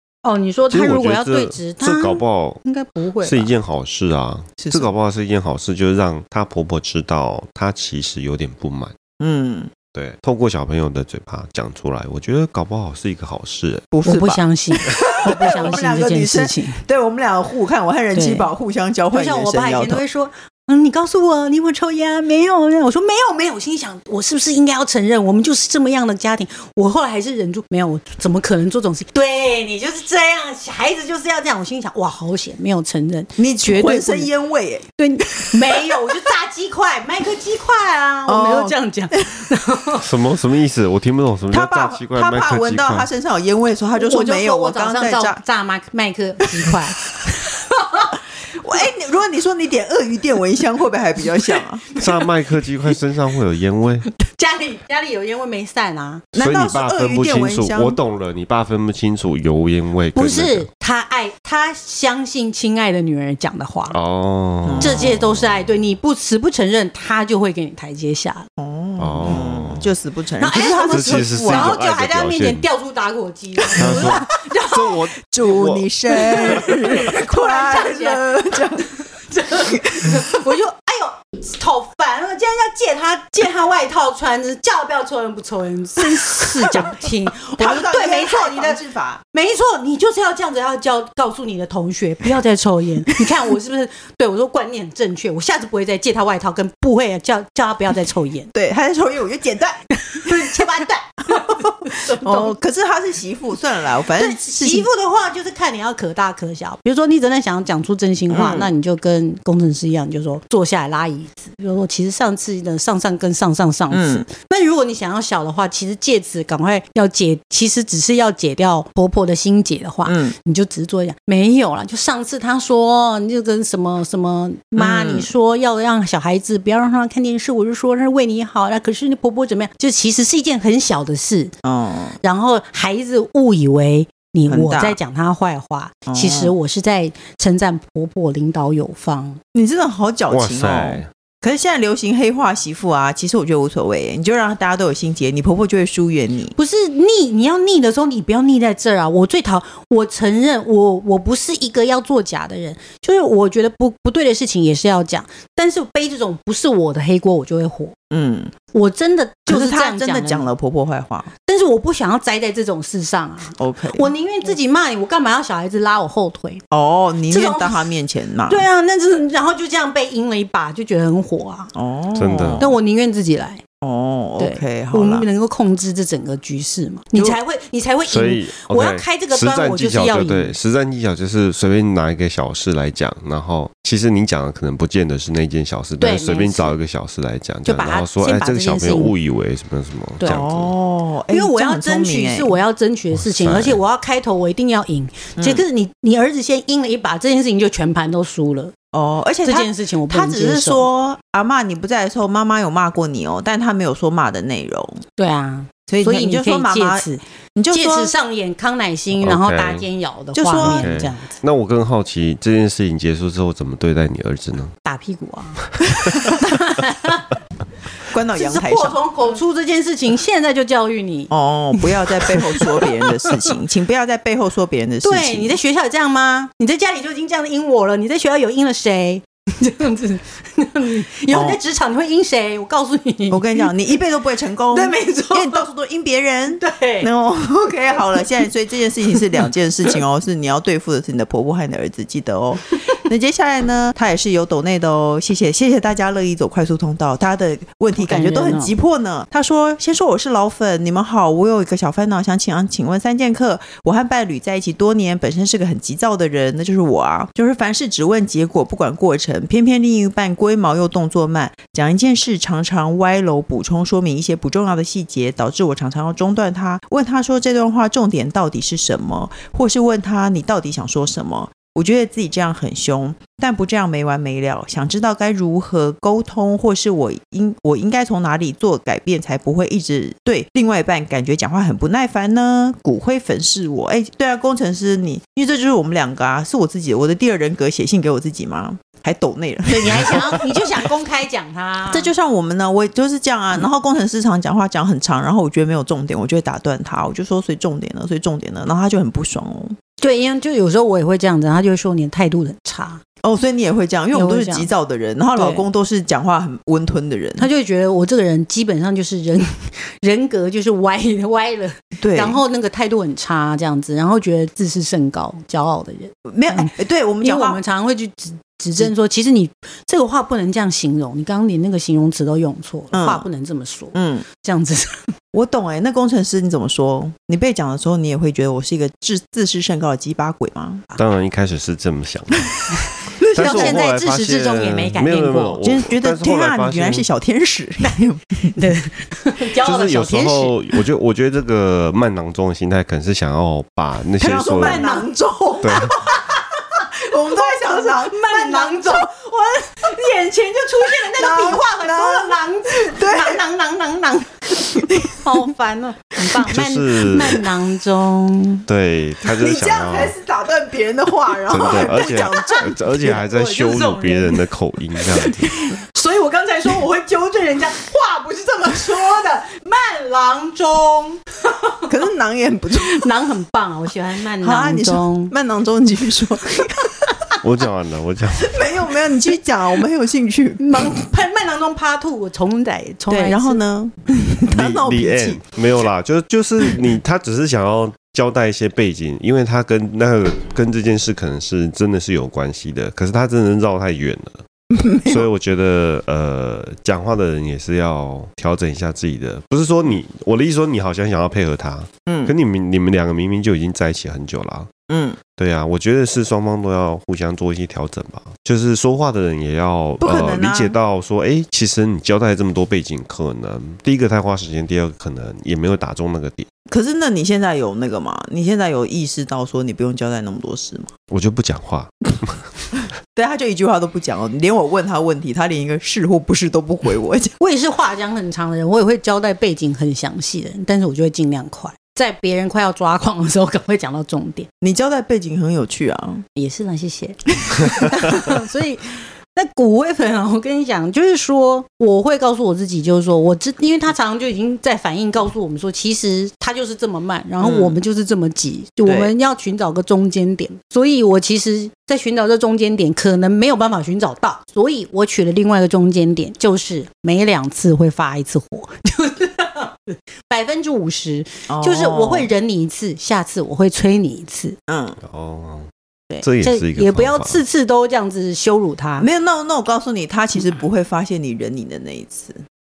哦，你说其他实如我果觉要得对这峙，这他搞不好应该不会吧是一件好事啊，是什这么搞不好是一件好事，就是让她婆婆知道她其实有点不满。嗯，对，透过小朋友的嘴巴讲出来，我觉得搞不好是一个好事、 欸。不我是不吧？相信，我不相信这件事情。对我们两个互看，我和人气对宝互相交就换像眼我爸神以摇前都头。会说。嗯，你告诉我，你有没有抽烟啊？没有呢。我说没有，没有。我心里想，我是不是应该要承认，我们就是这么样的家庭？我后来还是忍住，没有，我怎么可能做这种事情？对你就是这样，孩子就是要这样。我心里想，哇，好险，没有承认。你绝对浑不身能烟味耶，对，没有，我就炸鸡块，麦克鸡块啊，哦我没有这样讲。什么什么意思？我听不懂什么他叫炸爸鸡块、他麦爸克闻鸡到他块。身上有烟味的时候， 他就我说就没有，我刚早刚在上炸 炸。炸麦麦克鸡块， 我哎，你如果你说你点鳄鱼电蚊香，会不会还比较像啊？ 炸麦克鸡块身上会有烟味，家里家里有烟味没散啊？难所以道你是爸鳄分鱼不电清蚊楚。香？我懂了，你爸分不清楚油烟味跟、不那个。是，他爱他相信亲爱的女人讲的话。哦这些都是爱，对你不死不承认，他就会给你台阶下，嗯哦， 就死不承认。然后可是他哎们这其实是一啊然后种就爱还在的他表面前现。掉出打火机，他 说：“这我祝你生日 然快站起来乐，这样我就哎呦，好烦！我今天要见他借他外套穿，就是叫他不要抽烟不抽烟，真是讲不 听。我他不说知道对，烟没错，害你的防治法，没错，你就是要这样子，要教告诉你的同学不要再抽烟。你看我是不是对我说观念很正确？我下次不会再借他外套，跟不会叫叫他不要再抽烟 对，他在抽烟我就剪断。 切八段。 哦，可是他是媳妇，算了啦，反正对，事媳情妇的话就是看你要可大可小。比如说你真的想讲出真心嗯话，那你就跟工程师一样，你就说坐下来拉椅子。比如说，其实上次的上上跟上上上次，嗯那如果你想要小的话，其实戒指赶快要解，其实只是要解掉婆婆的心结的话，嗯你就只是做一下，没有啦，就上次他说，你就跟什么什么妈，嗯你说要让小孩子不要让他看电视，我就说是为你好，那可是你婆婆怎么样？就其实是一件很小的事，哦，然后孩子误以为你很我大在讲他坏话，哦其实我是在称赞婆婆领导有方。你真的好矫哇情哦。塞，可是现在流行黑化媳妇啊，其实我觉得无所谓，你就让大家都有心结，你婆婆就会疏远你。不是腻，你要腻的时候，你不要腻在这儿啊！我最讨，我承认我我不是一个要作假的人，就是我觉得不不对的事情也是要讲，但是背这种不是我的黑锅，我就会火。嗯，我真的就就是是这她样真的讲了，了婆婆坏话。但是我不想要栽在这种事上啊！ OK，我宁愿自己骂你，我干嘛要小孩子拉我后腿？哦，你这念种到她面前嘛？对啊，那就是然后就这样被阴了一把，就觉得很火啊！哦，真的但我宁愿自己来，哦对，OK，好我了们，能够控制这整个局势嘛，你才会你才会所赢以。我要 OK，开这个实端战我技就是巧要就赢对，实战技巧就是随便拿一个小事来讲，然后其实你讲的可能不见得是那件小事，对但是随便没错找一个小事来讲，就这把样它然后说先哎把这个这小件朋友事情误以为什么什么这对样子，哦，哎因为我这样要很聪争明取哎是我要争取的事情，哇塞而且我要开头，我一定要赢。嗯结果你你儿子先赢了一把，这件事情就全盘都输了。哦，而且这她件事情我不她能只接是受。说阿妈你不在的时候，妈妈有骂过你哦，但她没有说骂的内容，对啊，所以所以你就可以说妈借妈，此你就借说此上演康乃馨， OK 然后搭肩摇的就说画面， OK 这样子那我更好奇这件事情结束之后怎么对待你儿子呢？打屁股啊！关到这阳是台祸 上。从口出这件事情，现在就教育你。哦，不要在背后说别人的事情，请不要在背后说别人的事对，情。你在学校有这样吗？你在家里就已经这样阴我了，你在学校有阴了谁？ 这样子，以后你在职场你会阴谁？我告诉 你，我跟你讲，你一辈都不会成功。 对没错因为你到处都因别人。对那 OK，好了，现在所以这件事情是两件事情哦，是 你要对付的是你的婆婆和你的儿子，记得哦。 那接下来呢，他也是有抖内的哦，谢谢谢谢大家乐意走快速通道，大家的问题感觉都很急迫呢。他说：“先说我是老粉，你们好，我有一个小烦恼，想请啊，请问三剑客，我和伴侣在一起多年，本身是个很急躁的人，那就是我啊，就是凡事只问结果，不管过程，偏偏另一半龟毛又动作慢，讲一件事常常歪楼补充说明一些不重要的细节，导致我常常要中断他，问他说这段话重点到底是什么，或是问他你到底想说什么。我觉得自己这样很凶，但不这样没完没了。想知道该如何沟通，或是我应我应该从哪里做改变，才不会一直对另外一半感觉讲话很不耐烦呢？骨灰粉是我，哎，对啊，工程师你，因为这就是我们两个啊，是我自己，我的第二人格写信给我自己吗？还抖内了。 对，你还想 要，你就想公开讲他，这就像我们呢，我就是这样啊。然后工程师常讲话讲很长，然后我觉得没有重点，我就会打断他，我就说所以重点呢，所以重点呢，然后他就很不爽哦。对，因为就有时候我也会这样子，他就会说你的态度很差，哦，所以你也会这样，因为我们都也是会这样急躁的人，然后老公都是讲话很温吞的人，他就会觉得我这个人基本上就是人 人格就是歪歪了，对，然后那个态度很差这样子，然后觉得自视甚高、骄傲的人，没有，哎，对我们嗯因讲为我话们嗯常常会去指指正说，其实你这个话不能这样形容，你刚刚连那个形容词都用错了，嗯话不能这么说，嗯，这样子我懂哎、那工程师你怎么说？你被讲的时候，你也会觉得我是一个自自视甚高的鸡巴鬼吗？ 当然一开始是这么想的，但是到我现后在来自发始至现终也没改没有变没有没过有我就是觉得但是后天来啊，发你原来现是小天 使，对，骄傲 就的是小有时天使。候，我觉得，我觉得这个慢囊中的心态，可能是想要把那些他要所说有慢囊中， 对，我们都在想想慢囊中，我眼前就出现了那个笔画很多的“囊”字， 对，囊囊囊囊囊，好烦哦，很棒，就慢是慢囊中，对他就你是这想样才要是打断别人的 话，然真后还的，而不且讲重 点。而且还在羞辱别人的口音这样 子，所以我刚才说我会纠正人家，话不是这么说的，慢囊 中，可是 囊也很不错。囊很棒啊，我喜欢慢好啊，囊你说中， 慢囊中，你继续说。我讲完了，我讲完了没有没有，你继续讲，我们很有兴趣。忙 麦麦当中趴兔，我重来重来一对，次。然后呢？ 他闹脾李李气 Ann，没有啦，就就是你，他只是想要交代一些背景，因为他跟那个跟这件事可能是真的是有关系的，可是他真的绕太远了。 所以我觉得，呃，讲话的人也是要调整一下自己的，不是说你，我的意思说你好像想要配合他，可嗯你们你们两个明明就已经在一起很久了啊、嗯，对啊，我觉得是双方都要互相做一些调整吧，就是说话的人也要不可能啊呃理解到说，哎，其实你交代这么多背景，可能第一个太花时间，第二个可能也没有打中那个点，可是那你现在有那个吗？你现在有意识到说你不用交代那么多事吗？我就不讲话。对，他就一句话都不讲哦，连我问他问题，他连一个是或不是都不回我。 我也是话讲很长的人，我也会交代背景很详细的人，但是我就会尽量快，在别人快要抓狂的时候， 赶快讲到重点。你交代背景很有趣啊，也是啦，谢谢。 所以。那骨灰粉啊，我跟你讲，就是说，我会告诉我自己，就是说，我知，因为他常常就已经在反应告诉我们说，其实他就是这么慢，然后嗯我们就是这么急，就我对们要寻找个中间点。所以我其实，在寻找这中间点，可能没有办法寻找到，所以我取了另外一个中间点，就是每两次会发一次火， 就是百分之五十，就是我会哦忍你一次，下次我会催你一次。嗯。哦，对，这也是一个也不要方法次次都这样子羞辱他，没有，那那我告诉你，他其实不会发现你忍你的那一次，